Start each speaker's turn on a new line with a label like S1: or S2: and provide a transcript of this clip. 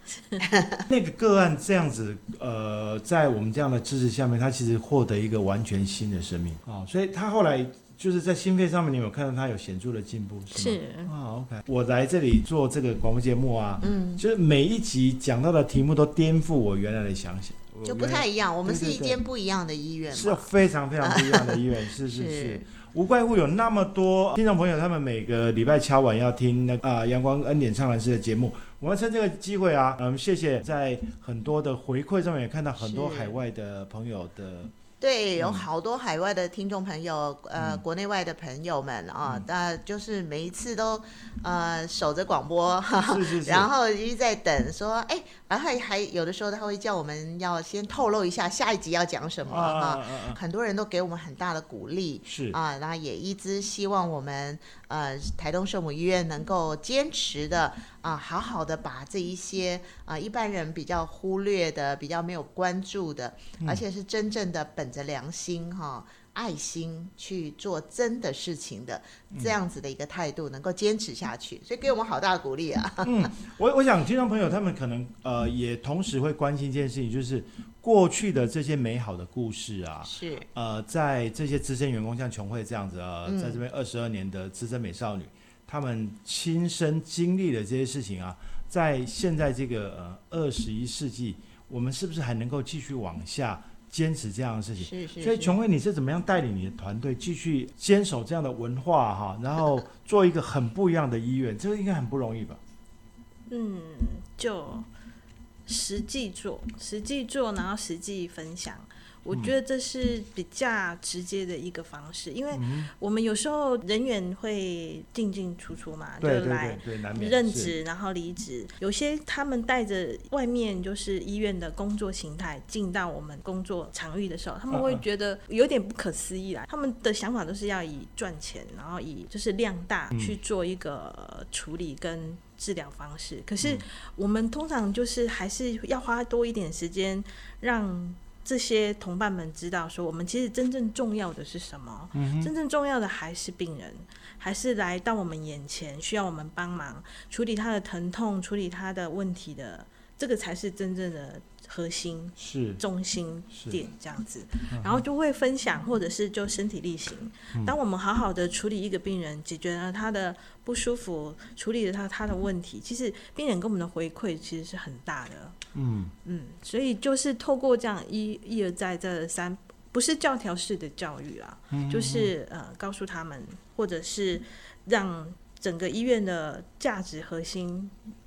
S1: 那个个案这样子， 呃，在我们这样的支持下面，他其实获得一个完全新的生命哦，所以他后来就是在心肺上面，你有看到他有显著的进步，是吗？
S2: 是
S1: 哇，OK，我来这里做这个广播节目啊，嗯，就是每一集讲到的题目都颠覆我原来的想法，我
S3: 就不
S1: 原来
S3: 太一样。我们
S1: 对
S3: 是
S1: 对
S3: 一
S1: 对
S3: 间不一样的医院
S1: 是
S3: 嘛，
S1: 非常非常不一样的医院，是是
S3: 是
S1: 是，无怪乎有那么多听众朋友，他们每个礼拜敲碗要听那啊、阳光恩典唱蓝师的节目。我要趁这个机会啊，嗯，谢谢，在很多的回馈上面也看到很多
S3: 是
S1: 海外的朋友 的，
S3: 对，
S1: 嗯
S3: 有好多海外的听众朋友，呃，国内外的朋友们
S1: 嗯
S3: 啊，那、就是每一次都呃守着广播，哈哈
S1: 是是是，
S3: 然后一直在等说，哎，然后还还有的时候他会叫我们要先透露一下下一集要讲什么
S1: 啊啊
S3: 哈、
S1: 啊啊，
S3: 很多人都给我们很大的鼓励
S1: 是
S3: 啊，那也一直希望我们呃台东圣母医院能够坚持的啊、好好的把这一些啊、一般人比较忽略的、比较没有关注的，
S1: 嗯
S3: 而且是真正的本着良心哈、爱心去做真的事情的
S1: 嗯
S3: 这样子的一个态度，能够坚持下去，所以给我们好大的鼓励啊！
S1: 我我想听众朋友他们可能呃也同时会关心一件事情，就是过去的这些美好的故事啊，
S3: 是
S1: 呃，在这些资深员工像琼慧这样子，呃，
S3: 嗯
S1: 在这边二十二年的资深美少女，她们亲身经历的这些事情啊，在现在这个呃二十一世纪，我们是不是还能够继续往下坚持这样的事情？
S3: 是是，
S1: 所以，
S3: 是
S1: 琼慧，你是怎么样带领你的团队继续坚守这样的文化哈、然后做一个很不一样的医院，这个应该很不容易 吧？
S2: 嗯，就实际做，实际做，然后实际分享。我
S1: 嗯
S2: 觉得这是比较直接的一个方式，因为
S1: 嗯
S2: 我们有时候人员会进进出出嘛，就
S1: 对对
S2: 来
S1: 对对，难免
S2: 任
S1: 是
S2: 职，然后离职。有些他们带着外面就是医院的工作形态进到我们工作场域的时候，他们
S1: 嗯
S2: 会
S1: 嗯
S2: 觉得有点不可思议啦。他们的想法都是要以赚钱，然后以就是量大
S1: 嗯
S2: 去做一个呃处理跟治疗方式。可
S1: 嗯
S2: 是我们通常就是还是要花多一点时间让。这些同伴们知道说，我们其实真正重要的是什么？
S1: 嗯
S2: 真正重要的还是病人，还是来到我们眼前，需要我们帮忙处理他的疼痛，处理他的问题的，这个才是真正的核心
S1: 是
S2: 中心
S1: 是
S2: 点这样子。然后就会分享，或者是就身体力行。当我们好好的处理一个病人，解决了他的不舒服，处理了他他的问题，其实病人给我们的回馈其实是很大的。
S1: 嗯。
S2: 嗯，所以就是透过这样一一而再再而三，不是教条式的教育啊，就是呃告诉他们，或者是让整个医院的价值核心